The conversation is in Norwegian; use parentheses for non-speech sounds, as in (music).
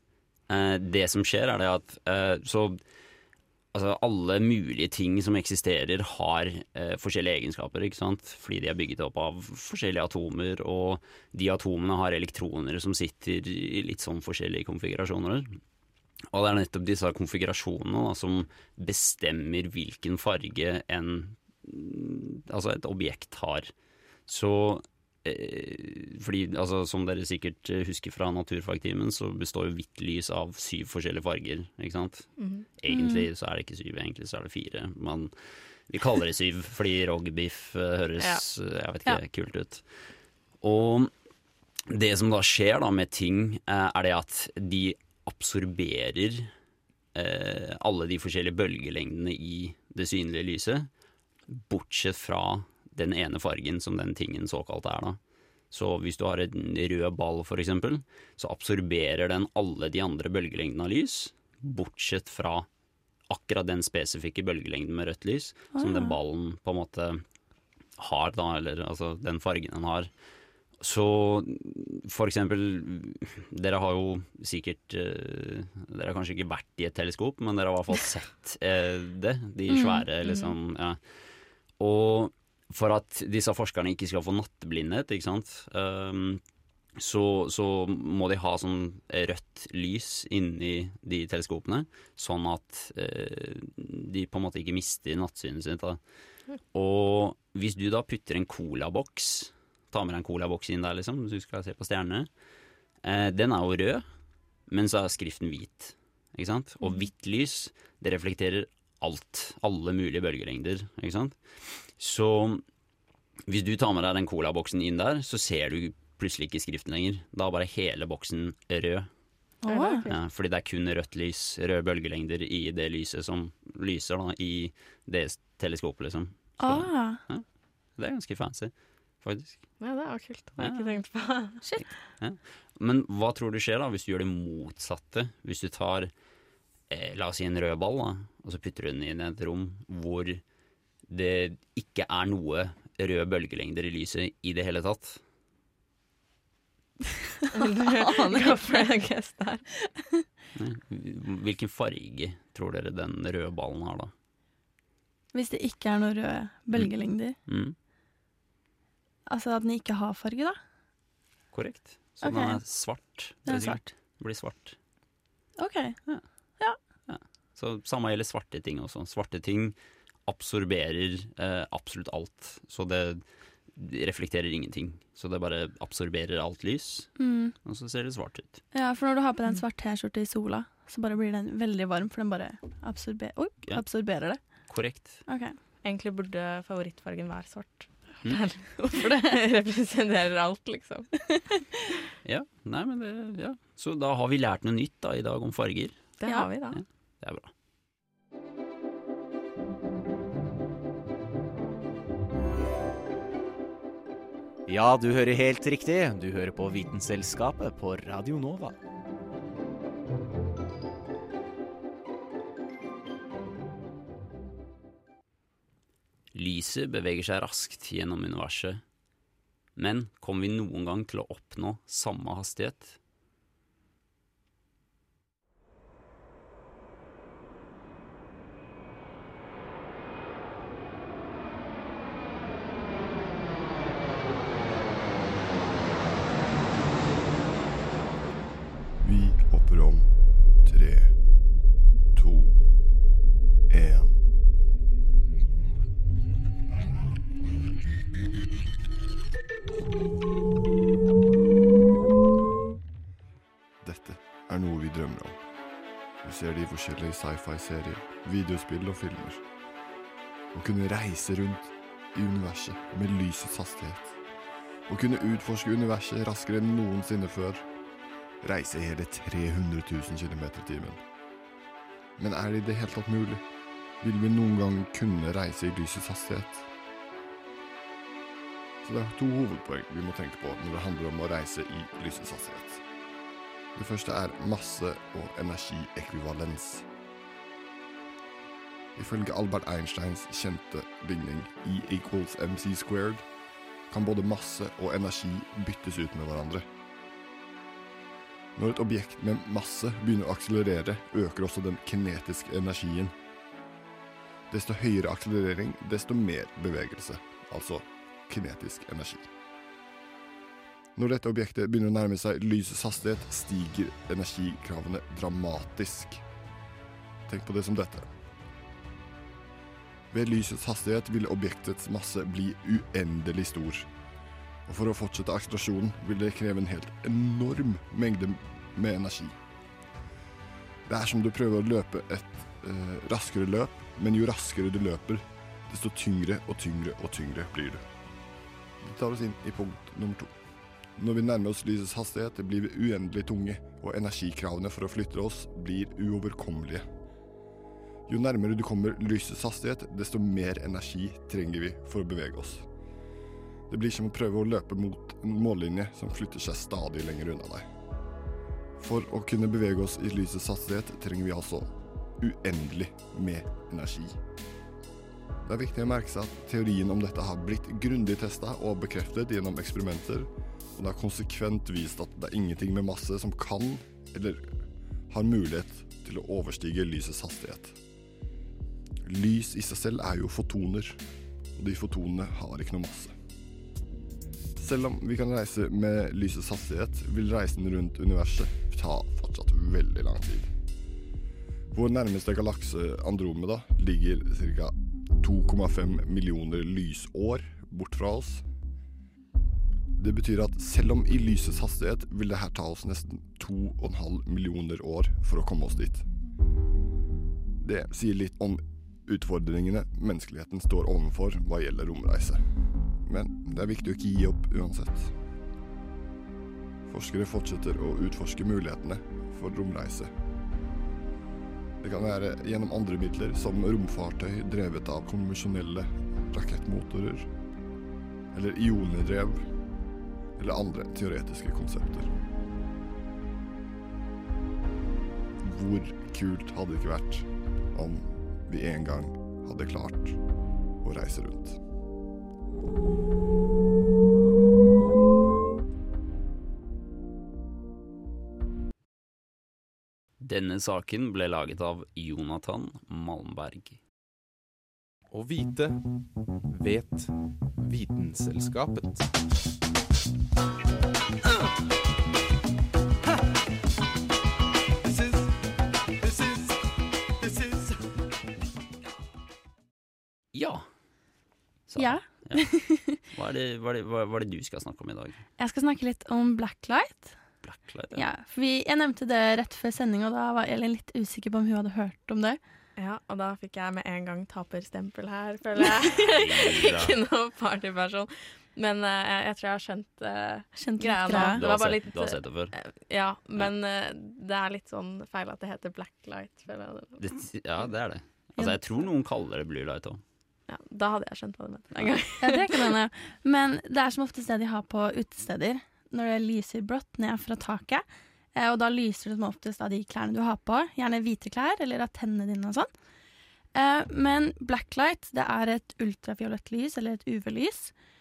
Eh, det som skjer, er det at eh, Så altså, alle mulige ting som eksisterer, har eh, forskjellige egenskaper, ikke sant? Fordi de er bygget opp av forskjellige atomer, og de atomene har elektroner som sitter i litt sånn forskjellige konfigurasjoner. Og det er nettopp disse konfigurasjonene da, som bestemmer hvilken farge en altså et objekt har. Så fordi, altså, som dere sikkert eh, husker fra naturfagtimen, så består jo hvitt lys av syv forskjellige farger. Ikke sant? Egentlig så er det ikke syv, egentlig så er det fire. Men vi kaller det syv fordi rogbiff eh, høres Ja. eh, jeg vet ikke, kult ut. Og det som da skjer da med ting, eh, er det at de absorberer eh, alle de forskjellige bølgelengdene i det synlige lyset, bortsett fra den ene fargen som den tingen såkalt er. da. Så hvis du har en rød ball for eksempel, så absorberer den alle de andre bølgelengdene av lys, bortsett fra akkurat den spesifikke bølgelengden med rødt lys, som den ballen på en måte har, da, eller altså den fargen den har. Så for eksempel Dere har jo sikkert eh, Dere har kanskje ikke vært i et teleskop, men dere har i hvert fall (laughs) sett eh, det. De svære, liksom. Ja. Og for at disse forskerne ikke skal få nattblindhet, ikke sant, um, så, så må de ha sånn rødt lys inni de teleskopene, sånn at uh, de på en måte ikke mister nattsynet sitt. Da. Og hvis du da putter en colaboks, tar med deg en colaboks inn der, liksom, hvis du skal se på stjernene, uh, den er jo rød, men så er skriften hvit. Ikke sant? Og hvitt lys, det reflekterer alt. Alle mulige bølgelengder. Ikke sant? Så hvis du tar med deg den colaboksen inn der, så ser du plutselig ikke skriften lenger. Da er bare hele boksen rød. Åh. Ja, fordi det er kun rødt lys, røde bølgelengder i det lyset som lyser da, i det teleskopet, liksom. Så Ah. det er ganske fancy. faktisk. Ja, det var kult. Det har jeg Ja. ikke tenkt på. (laughs) Men hva tror du skjer da hvis du gjør det motsatte? Hvis du tar eh, la oss si en rød ball, da, og så putter du den inn i et rom hvor det ikke er noe røde bølgelengder i lyset i det hele tatt. (laughs) Hvilken farge tror dere den røde ballen har da? Hvis det ikke er noen røde bølgelengder. Mm, Altså at den ikke har farge, da. korrekt. Så okay. den er svart. Den er svart. blir svart. OK. Så samme gjelder svarte ting også. Svarte ting absorberer eh, absolutt alt. Så det reflekterer ingenting. Så det bare absorberer alt lys, Mm. og så ser det svart ut. Ja, for når du har på deg en svart T-skjorte i sola, så bare blir den veldig varm, for den bare absorber oh, Ja. absorberer det. Korrekt. OK. Egentlig burde favorittfargen være svart. Mm. (laughs) Hvorfor det? (laughs) Representerer alt, liksom. (laughs) Ja, nei, men det, ja. Så da har vi lært noe nytt da i dag om farger. Det Ja. har vi, da. Ja. Det er bra. Ja, du hører helt riktig. Du hører på Vitenselskapet på Radio Nova. Lyset beveger seg raskt gjennom universet. Men kommer vi noen gang til å oppnå samme hastighet? I sci-fi-serier, videospill og filmer. Å kunne reise rundt i universet med lysets hastighet. Å kunne utforske universet raskere enn noensinne før reise hele 300 000 km i timen. Men er det i det hele tatt mulig? Vil vi noen gang kunne reise i lysets hastighet? Så det er to hovedpoeng vi må tenke på når det handler om å reise i lysets hastighet. Det første er masse- og energiekvivalens. Ifølge Albert Einsteins kjente bygning E equals mc squared kan både masse og energi byttes ut med hverandre. Når et objekt med masse begynner å akselerere, øker også den kinetiske energien. Desto høyere akselerering, desto mer bevegelse, altså kinetisk energi. Når dette objektet begynner å nærme seg lysets hastighet, stiger energikravene dramatisk. Tenk på det som dette. Ved lysets hastighet vil objektets masse bli uendelig stor. Og for å fortsette akselerasjonen vil det kreve en helt enorm mengde med energi. Det er som du prøver å løpe et eh, raskere løp, men jo raskere du løper, desto tyngre og tyngre og tyngre blir du. Det tar oss inn i punkt nummer to. Når vi nærmer oss lysets hastighet, blir vi uendelig tunge, og energikravene for å flytte oss blir uoverkommelige. Jo nærmere du kommer lysets hastighet, desto mer energi trenger vi for å bevege oss. Det blir som å prøve å løpe mot en mållinje som flytter seg stadig lenger unna deg. For å kunne bevege oss i lysets hastighet trenger vi altså uendelig med energi. Det er viktig å merke seg at teorien om dette har blitt grundig testa og bekreftet gjennom eksperimenter, og det har konsekvent vist at det er ingenting med masse som kan, eller har mulighet til å overstige lysets hastighet. Lys i seg selv er jo fotoner, og de fotonene har ikke noe masse. Selv om vi kan reise med lysets hastighet, vil reisen rundt universet ta fortsatt veldig lang tid. Vår nærmeste galakse, Andromeda, ligger ca. 2,5 millioner lysår bort fra oss. Det betyr at selv om i lysets hastighet vil det her ta oss nesten 2,5 millioner år for å komme oss dit. Det sier litt om utfordringene menneskeligheten står overfor hva gjelder romreise. Men det er viktig å ikke gi opp uansett. Forskere fortsetter å utforske mulighetene for romreise. Det kan være gjennom andre midler, som romfartøy drevet av konvensjonelle rakettmotorer. eller ionedrev, eller andre teoretiske konsepter. Hvor kult hadde det ikke vært om vi en gang hadde klart å reise rundt? Denne saken ble laget av Jonathan Malmberg. Å vite vet Vitenselskapet. Ja. Så, Ja. (laughs) Hva, er det, hva, er det, hva, hva er det du skal snakke om i dag? Jeg skal snakke litt om blacklight. Blacklight? Ja, ja vi, jeg nevnte det rett før sending, og da var Elin litt usikker på om hun hadde hørt om det. Ja, og da fikk jeg med en gang taperstempel her, føler jeg. (laughs) Ikke noe partyperson. Men uh, jeg, jeg tror jeg har skjønt uh, Skjønt greia nå. Du har, sett, litt du har sett det før? Uh, Ja, men det er litt sånn feil at det heter blacklight, føler jeg. Det, ja, det er det. Altså, jeg tror noen kaller det blue light òg. Ja, da hadde jeg skjønt hva du mente en gang. Ja, det kan (laughs) hende. Men det er som oftest det de har på utesteder, når det lyser blått ned fra taket. Eh, og da lyser det som oftest av de klærne du har på, gjerne hvite klær eller av tennene dine og sånn. Eh, men blacklight, det er et ultrafiolett lys, eller et UV-lys.